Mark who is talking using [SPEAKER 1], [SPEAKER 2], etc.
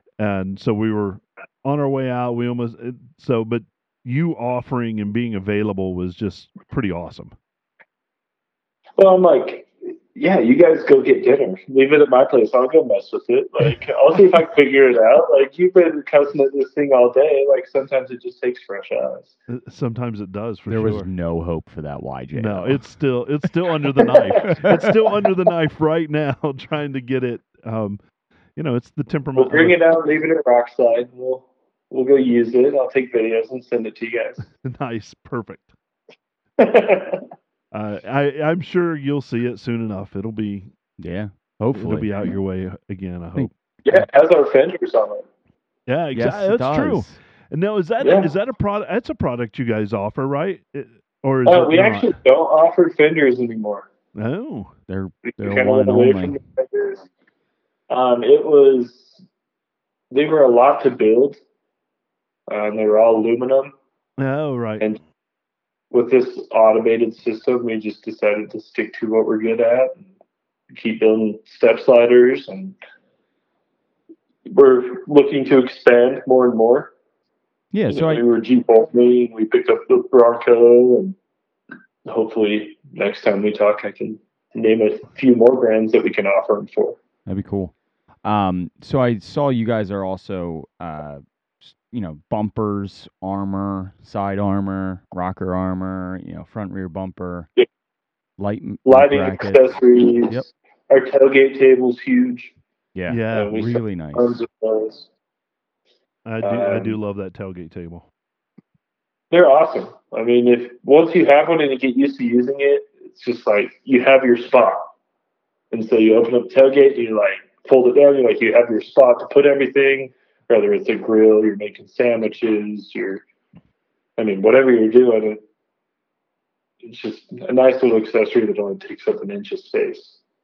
[SPEAKER 1] and so we were on our way out. We almost it- so, but you offering and being available was just pretty awesome.
[SPEAKER 2] Well, I'm like, yeah, you guys go get dinner. Leave it at my place. I'll go mess with it. Like, I'll see if I can figure it out. Like, you've been cussing at this thing all day. Like, sometimes it just takes fresh eyes.
[SPEAKER 1] Uh, Sometimes it does for
[SPEAKER 3] there
[SPEAKER 1] sure.
[SPEAKER 3] was no hope for that YJ.
[SPEAKER 1] no, it's still it's still under the knife. It's still under the knife right now, trying to get it. Um, you know, it's the
[SPEAKER 2] We'll
[SPEAKER 1] temperament.
[SPEAKER 2] bring it out, leave it at Rockside. We'll we'll go use it. I'll take videos and send it to you
[SPEAKER 1] nice, perfect.
[SPEAKER 2] guys.
[SPEAKER 1] Uh, I I'm sure you'll see it soon enough. It'll be
[SPEAKER 3] yeah. Hopefully
[SPEAKER 1] it'll be out your way uh, again. I
[SPEAKER 3] Thank-
[SPEAKER 1] hope.
[SPEAKER 2] yeah, it has our fenders on it.
[SPEAKER 1] Yeah,
[SPEAKER 3] Yes,
[SPEAKER 1] exactly.
[SPEAKER 3] it
[SPEAKER 1] That's true.
[SPEAKER 3] does.
[SPEAKER 1] And now is that is
[SPEAKER 2] Yeah.
[SPEAKER 1] that a product? That's a product you guys offer, right? It- or is
[SPEAKER 2] Uh,
[SPEAKER 1] it
[SPEAKER 2] we
[SPEAKER 1] not?
[SPEAKER 2] actually don't offer fenders anymore.
[SPEAKER 1] oh
[SPEAKER 3] They're
[SPEAKER 2] We
[SPEAKER 3] They're
[SPEAKER 2] kinda
[SPEAKER 3] one
[SPEAKER 2] went away
[SPEAKER 3] only.
[SPEAKER 2] from the fenders. Um, it was they were a lot to build. Um, they were all aluminum.
[SPEAKER 1] oh right.
[SPEAKER 2] And- With this automated system, we just decided to stick to what we're good at. Keep building step sliders, and we're looking to expand more and more.
[SPEAKER 3] yeah.
[SPEAKER 2] You
[SPEAKER 3] So
[SPEAKER 2] know,
[SPEAKER 3] I
[SPEAKER 2] we were Jeep only. We picked up the Bronco, and hopefully next time we talk, I can name a few more brands that we can offer them for.
[SPEAKER 3] That'd be cool. Um, so I saw you guys are also, uh, s- you know, bumpers, armor, side armor, rocker armor, you know, front rear bumper,
[SPEAKER 2] Yeah.
[SPEAKER 3] light m-
[SPEAKER 2] Lighting
[SPEAKER 3] brackets.
[SPEAKER 2] accessories.
[SPEAKER 3] Yep.
[SPEAKER 2] Our tailgate table's huge.
[SPEAKER 3] Yeah,
[SPEAKER 1] yeah,
[SPEAKER 2] uh, we-
[SPEAKER 3] really nice.
[SPEAKER 2] Tons of those.
[SPEAKER 1] I do I do
[SPEAKER 2] um,
[SPEAKER 1] love that tailgate table.
[SPEAKER 2] They're awesome. I mean, if once you have one and you get used to using it, it's just like you have your spot. And so you open up the tailgate, you like fold it down, you like you have your spot to put everything, whether it's a grill, you're making sandwiches, you're I mean, whatever you're doing, it, it's just a nice little accessory that only takes up an inch of space.